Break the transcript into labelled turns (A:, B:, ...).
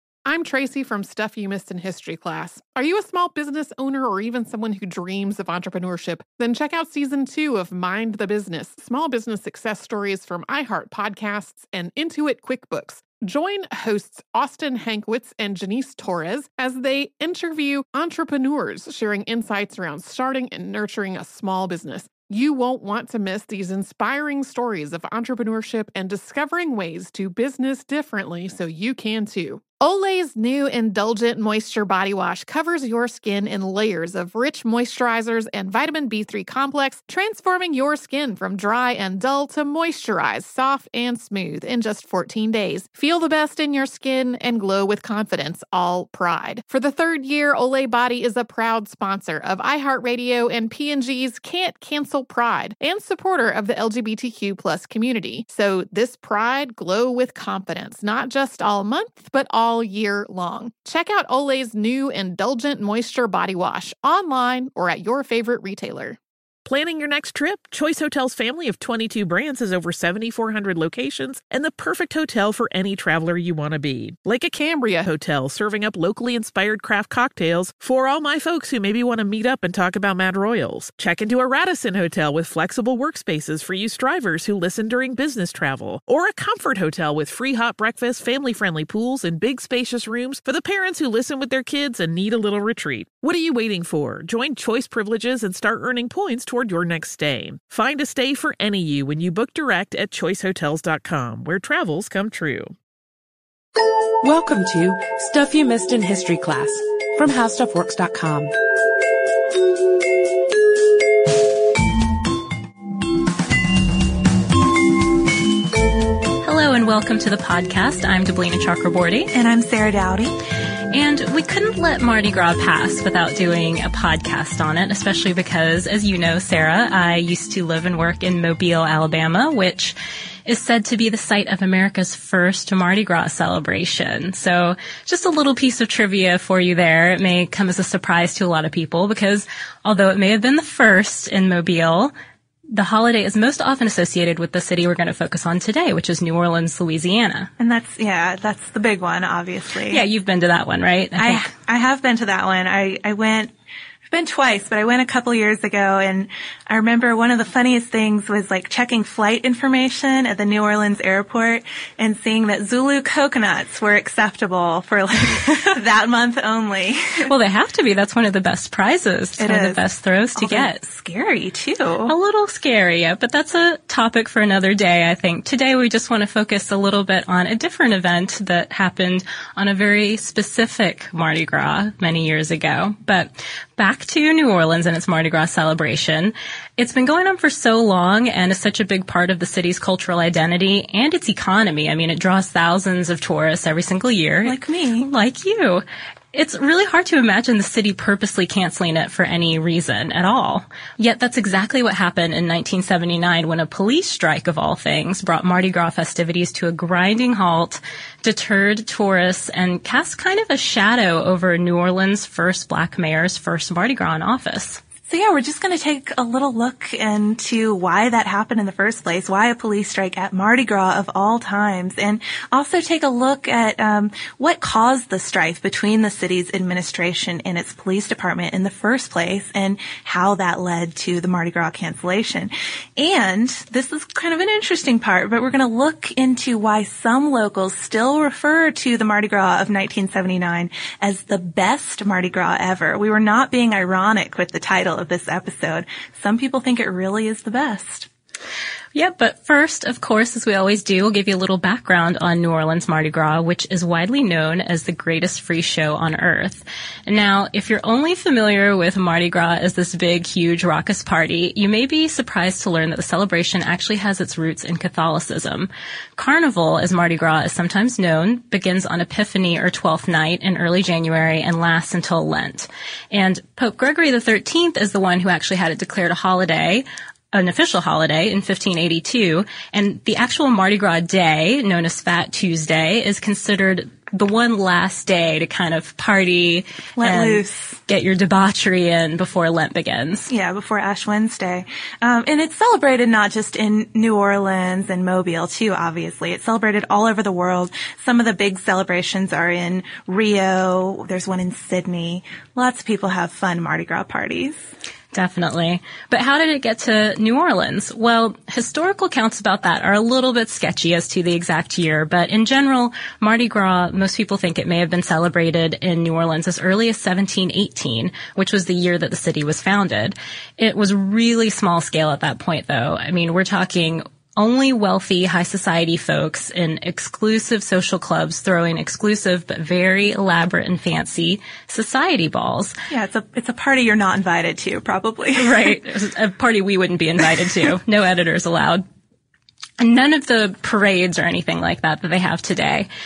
A: I'm Tracy from Stuff You Missed in History class. Are you a small business owner or even someone who dreams of entrepreneurship? Then check out season two of Mind the Business Small Business Success Stories from iHeart Podcasts and Intuit QuickBooks. Join hosts Austin Hankwitz and Janice Torres as they interview entrepreneurs sharing insights around starting and nurturing a small business. You won't want to miss these inspiring stories of entrepreneurship and discovering ways to business differently so you can too. Olay's new Indulgent Moisture Body Wash covers your skin in layers of rich moisturizers and vitamin B3 complex, transforming your skin from dry and dull to moisturized, soft, and smooth in just 14 days. Feel the best in your skin and glow with confidence, all pride. For the third year, Olay Body is a proud sponsor of iHeartRadio and P&G's Can't Cancel Pride and supporter of the LGBTQ plus community. So this pride glow with confidence, not just all month, but all all year long. Check out Olay's new Indulgent Moisture Body Wash online or at your favorite retailer.
B: Planning your next trip? Choice Hotels family of 22 brands has over 7,400 locations and the perfect hotel for any traveler you want to be. Like a Cambria Hotel, serving up locally inspired craft cocktails for all my folks who maybe want to meet up and talk about Mad Royals. Check into a Radisson Hotel with flexible workspaces for you strivers who listen during business travel. Or a Comfort Hotel with free hot breakfast, family friendly pools, and big spacious rooms for the parents who listen with their kids and need a little retreat. What are you waiting for? Join Choice Privileges and start earning points toward your next stay. Find a stay for any you when you book direct at choicehotels.com, where travels come true.
C: Welcome to Stuff You Missed in History class from HowStuffWorks.com.
D: Hello and welcome to the podcast. I'm Deblina Chakraborty.
E: And I'm Sarah Dowdy.
D: And we couldn't let Mardi Gras pass without doing a podcast on it, especially because, as you know, Sarah, I used to live and work in Mobile, Alabama, which is said to be the site of America's first Mardi Gras celebration. So just a little piece of trivia for you there. It may come as a surprise to a lot of people because although it may have been the first in Mobile, the holiday is most often associated with the city we're going to focus on today, which is New Orleans, Louisiana.
E: And that's, yeah, that's the big one, obviously.
D: Yeah, you've been to that one, right?
E: I, I, I have been to that one. I, I went I've been twice, but I went a couple years ago and I remember one of the funniest things was like checking flight information at the New Orleans airport and seeing that Zulu coconuts were acceptable for like that month only.
D: Well, they have to be. That's one of the best prizes. It's
E: it
D: one
E: is.
D: of the best throws to
E: Although
D: get.
E: Scary too.
D: A little scary, yeah, but that's a topic for another day, I think. Today we just want to focus a little bit on a different event that happened on a very specific Mardi Gras many years ago. But back to New Orleans and its Mardi Gras celebration. It's been going on for so long and is such a big part of the city's cultural identity and its economy. I mean, it draws thousands of tourists every single year.
E: Like me.
D: Like you. It's really hard to imagine the city purposely canceling it for any reason at all. Yet that's exactly what happened in 1979 when a police strike of all things brought Mardi Gras festivities to a grinding halt, deterred tourists, and cast kind of a shadow over New Orleans' first black mayor's first Mardi Gras in office.
E: So yeah, we're just going to take a little look into why that happened in the first place, why a police strike at Mardi Gras of all times, and also take a look at um, what caused the strife between the city's administration and its police department in the first place, and how that led to the Mardi Gras cancellation. And this is kind of an interesting part, but we're going to look into why some locals still refer to the Mardi Gras of 1979 as the best Mardi Gras ever. We were not being ironic with the title of this episode. Some people think it really is the best.
D: Yep, but first, of course, as we always do, we'll give you a little background on New Orleans Mardi Gras, which is widely known as the greatest free show on earth. Now, if you're only familiar with Mardi Gras as this big, huge, raucous party, you may be surprised to learn that the celebration actually has its roots in Catholicism. Carnival, as Mardi Gras is sometimes known, begins on Epiphany or Twelfth Night in early January and lasts until Lent. And Pope Gregory XIII is the one who actually had it declared a holiday an official holiday in 1582, and the actual Mardi Gras day, known as Fat Tuesday, is considered the one last day to kind of party
E: Let loose.
D: get your debauchery in before Lent begins.
E: Yeah, before Ash Wednesday. Um, and it's celebrated not just in New Orleans and Mobile too, obviously. It's celebrated all over the world. Some of the big celebrations are in Rio. There's one in Sydney. Lots of people have fun Mardi Gras parties.
D: Definitely. But how did it get to New Orleans? Well, historical accounts about that are a little bit sketchy as to the exact year, but in general, Mardi Gras, most people think it may have been celebrated in New Orleans as early as 1718, which was the year that the city was founded. It was really small scale at that point though. I mean, we're talking only wealthy high society folks in exclusive social clubs throwing exclusive but very elaborate and fancy society balls.
E: Yeah, it's a, it's a party you're not invited to, probably.
D: right. A party we wouldn't be invited to. No editors allowed. And none of the parades or anything like that that they have today.